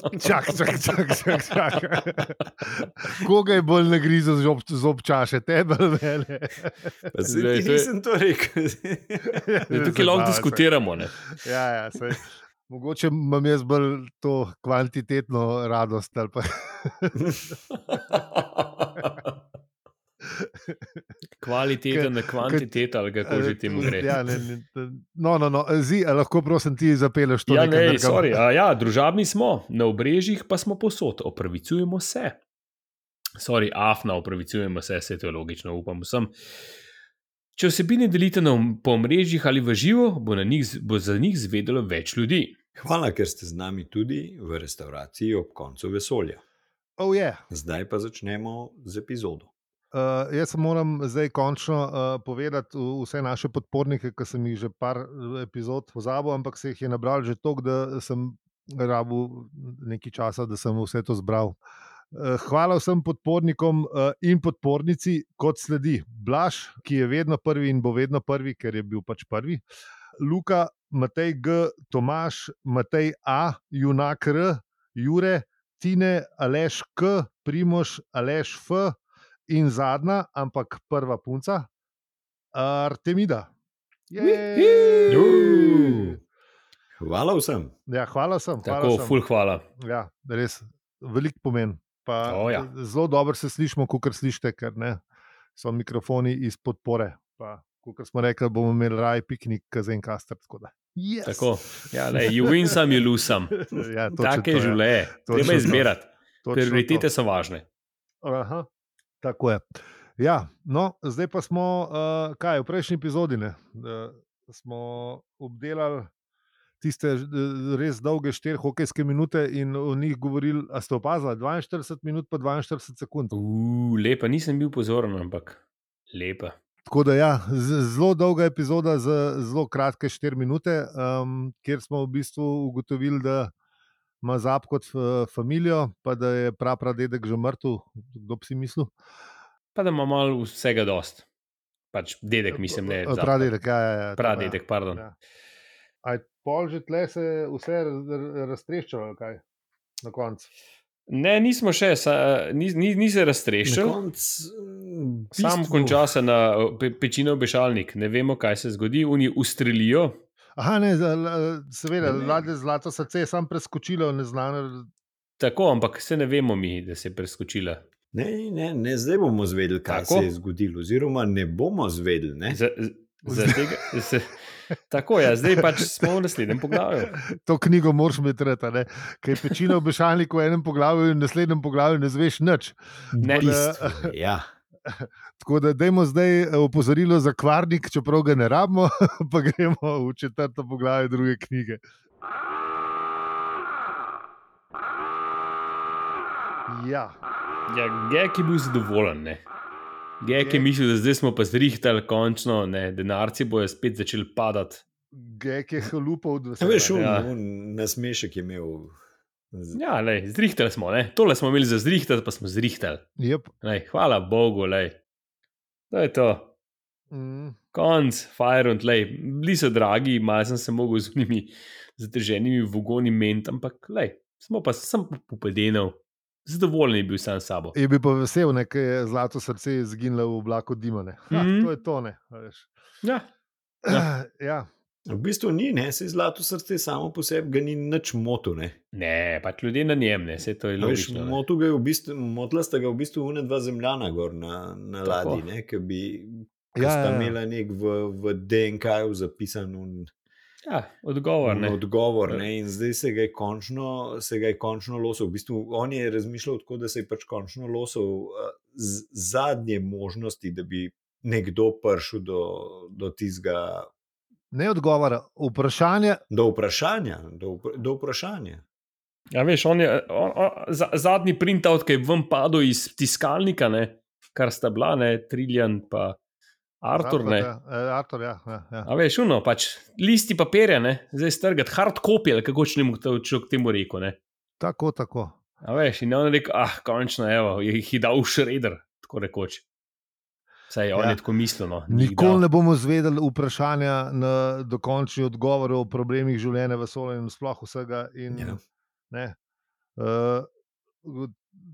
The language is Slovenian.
čak, čak, čak, čak, čak. Koga je bolj nagrizel z ob- z občaše, tebe ali mene? Pa se Glej, ti to je- nisem to rekel. Zdaj, Ja, tukaj Zabavaj lahko se. diskutiramo. Ne? Ja, ja, sej. Mogoče imam jaz bolj to kvantitetno radost ali pa Kvaliteta na kvantiteta, ali kako že temu gre. Ja, ne, ne, to- no, no, no. Zi, a lahko prosim ti zapelješ to Ja, nekaj ne, drugega? sorry, a ja, družabni smo, na obrežjih pa smo posod, opravičujemo se. Sorry, afna, opravičujemo se, se to je logično, upam vsem. Če vsebine delite na, om- po omrežjih ali v živo, bo, na njih, z- bo za njih zvedelo več ljudi. Hvala, ker ste z nami tudi v restauraciji ob koncu vesolja. Oh, yeah. Zdaj pa začnemo z epizodo. Uh, jaz moram zdaj končno uh, povedati v- vse naše podpornike, ki sem jih že par eh, epizod pozabil, ampak se jih je nabral že toliko, da sem rabu nekaj časa, da sem vse to zbral. Eh, Hvala vsem podpornikom eh, in podpornici, kot sledi Blaž, ki je vedno prvi in bo vedno prvi, ker je bil pač prvi. Luka, Matej G., Tomaš, Matej A., Junak R., Jure, Tine, Aleš K., Primoš, Aleš F., in zadnja, ampak prva punca, Artemida. Jej! Juhu! Hvala vsem. Ja, hvala sem. Hvala Tako, sem. ful, hvala. Ja, res, velik pomen. Pa, eh, O, ja. Zelo dobro se slišimo, kot slišite, ker ne, so mikrofoni iz podpore. Pa, kot smo rekli, bomo imeli raj piknik, kazen kastr. Tako. da. Yes. Tako, ja, ne, you win sam, you lose sam. Ja, točno Take to, je ja. življenje, Točno treba to. izbirati. Točno to. Prioritete so važne. Aha, tako je. Ja, no, zdaj pa smo, uh, kaj v prejšnji epizodi, ne, da smo obdelali tiste eh, res dolge štiri hokejske minute in o njih govorili, a ste opazili 42 minut, pa 42 sekund. Uuu, lepa, nisem bil pozoren, ampak lepa. Tako da, ja, z- zelo dolga epizoda za zelo kratke 4 minute, um, kjer smo v bistvu ugotovili, da ima zap kot uh, familijo, pa da je prapradedek že mrtev, kdo bi si mislil. Pa da ima malo vsega dost. Pač dedek, mislim, ne. Eh, zapad. Pradedek, ja, ja. ja tako, ja. Pradedek, pardon. Ja. A je pol že tle se vse raz- ra- raztreščalo, ali kaj na koncu. Ne, nismo še, sa, ni, ni, ni se Na raztrešil. koncu, mm, Sam bistvo- konča se na pe, pečino obešalnik, ne vemo, kaj se zgodi, oni ustrelijo. Aha, ne, za- la- seveda, Ne. lade zlato srce je sam preskočilo, neznano. Tako, ampak se ne vemo mi, da se je preskočila. Ne, ne, ne, zdaj bomo zvedeli, kaj Tako. Tako? se je zgodilo, oziroma ne bomo zvedeli. Ne? Za, za tega, se, tako je, ja, zdaj pač smo v naslednjem poglavju. To knjigo moraš imeti, reta, ne? Kaj je pečino obešalnik v enem poglavju in v naslednjem poglavju ne zveš nič. Ne, eh, Bistvo, ja. Tako da dajmo zdaj eh, opozorilo za kvarnik, čeprav ga ne rabimo, pa gremo v četrto poglavje druge knjige. Ja. ja, Gek je bil zadovoljen. Ne. Gek je Gek- mislil, da zdaj smo pa zrihtali, končno, ne, denarci bojo spet začeli padati. Gek je halupal od A Veš, on, veselja. Ja. ja. on nasmešek je imel. Z- Ja, lej, zrihtali smo, ne. tole smo imeli za zrihtati, pa smo zrihtali. Yep. Lej, hvala Bogu, lej. to je to. Mm. Konc, fire and lej. Bili so dragi, malo sem se mogel z njimi zateženimi vogoni ment, ampak lej, smo pa sem popadenil. Zadovoljen je bil sam s sabo. Je bil pa vesel, ne, ker je zlato srce izginilo v oblaku dima. ne. Ha, Mhm. To je to, ne. a veš. Ja, Ja. ja. V bistvu ni, ne, se zlato srce samo po sebi ga ni nič moto. Ne. ne, pač ljudje na njem, ne, vse to je A Veš, logično. ne. motu ga je v bistvu, motla sta ga v bistvu une dva zemljana gor na, na Tako. ladji, ne, ki bi ja, Ja, sta ja, ja. imela nek v, v DNK-ju zapisan un, Ja, odgovor un ne. odgovor. Ja. Ne, in zdaj se ga je končno, se ga je končno losil. V bistvu, on je razmišljal tako, da se je pač končno losil eh, z- zadnje možnosti, da bi nekdo prišel do, do tistega Ne odgovara. Vprašanje, Do vprašanja, do, vpr- do vprašanja. Ja, veš, on je on, on, za, zadnji printout, ki je ven padel iz tiskalnika, ne, kar sta bila, ne, Triljan pa Artur. Ne. Ja, eh, Artur, ja. ja, ja. A veš, uno, pač listi papirja, ne, zdaj strgati, hard copy, ali kako če mu to človek temu rekel. Ne. Tako, tako. A veš, in on je rekel, ah, končno, evo, je jih je dal šreder, tako rekoč. Saj on Ja. ja. je tako mislil. No, ni jih Nikoli dal. ne bomo zvedeli vprašanja na dokončni odgovor o problemih življenja v Solju in sploh vsega. In, Ja. ne, eh, v-